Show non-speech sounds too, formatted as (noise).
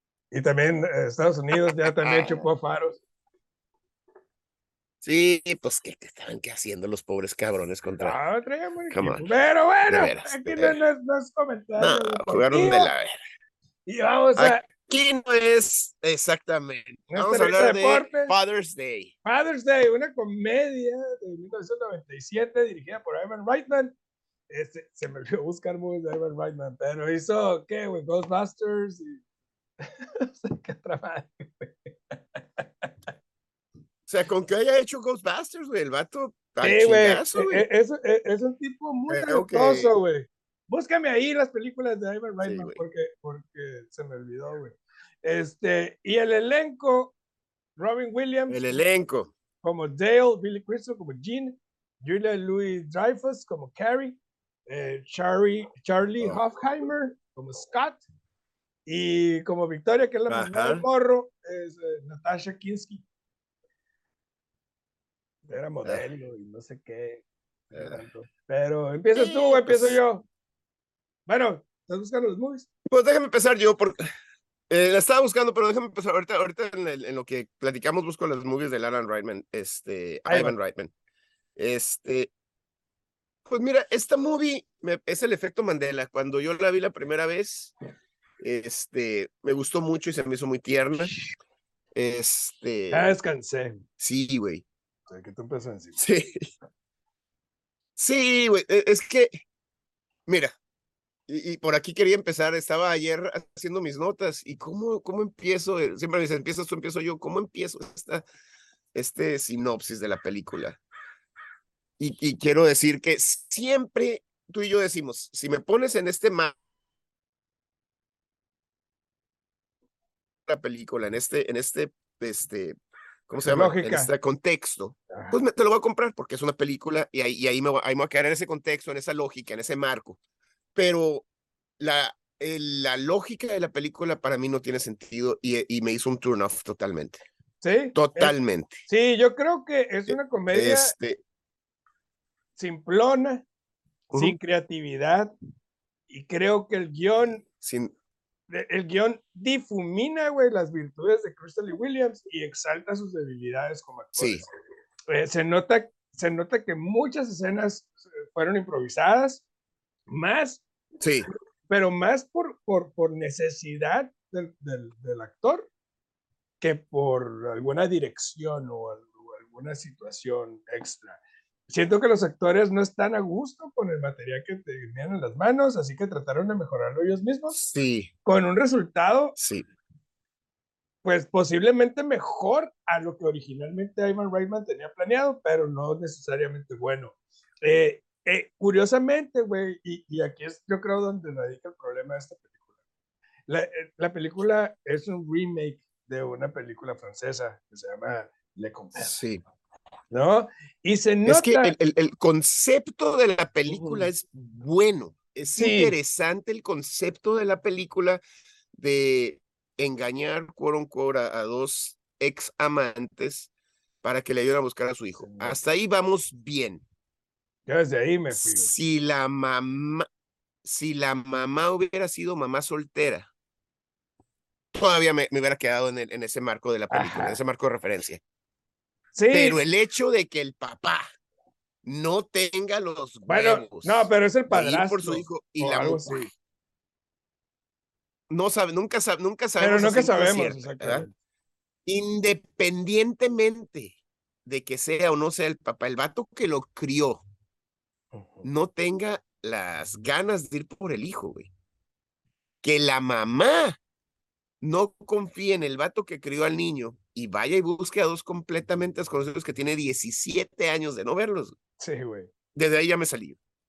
Y también eh, Estados Unidos ya Ah, también chupó faros. Sí, pues ¿qué, qué estaban qué haciendo los pobres cabrones contra? Ah, traían buen Come equipo. on. Pero bueno, veras, de aquí no, veras. no es- no es comentario No, jugaron de deportivo. la verga. Y vamos a Aquí no es exactamente. No es Vamos a terrible hablar deporte. de Father's Day. Father's Day, una comedia de 1997 dirigida por Ivan Reitman. Este, se me olvidó buscar movies de Ivan Reitman, pero hizo, ¿qué, güey? Ghostbusters y... (laughs) no sé qué otra madre. O sea, con que haya hecho Ghostbusters, güey, el vato. al Sí, güey. chingazo, güey. Eh, e- e- Es, e- es un tipo muy Creo que- talentoso, güey. Búscame ahí las películas de Ivan Reitman güey. porque, porque se me olvidó, güey. Este, y el elenco, Robin Williams. El elenco. como Dale, Billy Crystal como Jean, Julia Louis Dreyfus como Carrie, eh, Charlie, Charlie Oh. Hoffheimer como Scott y como Victoria, que es la mamá del Ajá. morro, es eh, Natasha Kinski. Era modelo y no sé qué. no sé Ah. tanto. Pero empiezas tú Sí, o empiezo pues. yo. Bueno, ¿estás buscando los movies? Pues déjame empezar yo, porque eh, la estaba buscando, pero déjame empezar. Ahorita, ahorita en, el- en lo que platicamos, busco las movies de Alan Reitman, este, Ahí va. Ivan Reitman. Este. Pues mira, esta movie me- es el efecto Mandela. Cuando yo la vi la primera vez, este, me gustó mucho y se me hizo muy tierna. Este, Ya descansé. sí, güey. o sea, que tú empiezas a decir. Sí. Sí, güey, e- es que, mira, y, y por aquí quería empezar, estaba ayer haciendo mis notas y cómo, cómo empiezo, Eh, siempre me dicen, empiezas tú, empiezo yo, ¿cómo empiezo esta, este sinopsis de la película? Y, y quiero decir que siempre tú y yo decimos, si me pones en este mapa, la película, en este, en este, este, ¿cómo se llama? En Lógica. este contexto Ah, pues me- te lo voy a comprar porque es una película y ahí, y ahí me, voy- ahí me voy a quedar en ese contexto, en esa lógica, en ese marco. Pero la, eh, la lógica de la película para mí no tiene sentido y, eh, y me hizo un turn off totalmente. Sí, es- Totalmente. sí, yo creo que es una comedia Este, simplona, ujú, sin creatividad y creo que el guión, sin- de- el guión difumina, güey, las virtudes de Crystal y Williams y exalta sus debilidades como Sí. actores. Eh, se, nota, se nota que muchas escenas eh, fueron improvisadas, más, sí, pero más por, por, por necesidad del, del- del actor que por alguna dirección o, al- o alguna situación extra. Siento que los actores no están a gusto con el material que tenían en las manos, así que trataron de mejorarlo ellos mismos Sí, con un resultado sí. pues posiblemente mejor a lo que originalmente Ivan Reitman tenía planeado, pero no necesariamente bueno. Eh, eh, curiosamente, güey, y, y aquí es yo creo donde radica el problema de esta película. La, eh, la película es un remake de una película francesa que se llama Le Commerce, Sí. ¿no? Y se nota... Es que el, el- el concepto de la película Ujú. es bueno. Es Sí. interesante el concepto de la película de engañar, quote unquote, a, a dos ex amantes para que le ayuden a buscar a su hijo. Señor. Hasta ahí vamos bien. Yo desde ahí me fui. güey. Si la mamá, si la mamá hubiera sido mamá soltera, todavía me, me hubiera quedado en, el- en ese marco de la película, en Ajá. ese marco de referencia. Sí, Pero el hecho de que el papá no tenga los bueno, huevos no, pero es el de ir padrastro. por su hijo y o la algo mu- así. no sabe, nunca sabe, nunca sabemos. Pero a no que ciencia sabemos. cierta, ¿verdad? exactamente. Independientemente de que sea o no sea el papá, el vato que lo crió Ujú. no tenga las ganas de ir por el hijo, güey. Que la mamá no confíe en el vato que crió al niño y vaya y busque a dos completamente desconocidos que tiene 17 años de no verlos. Sí, güey. Desde ahí ya me salí.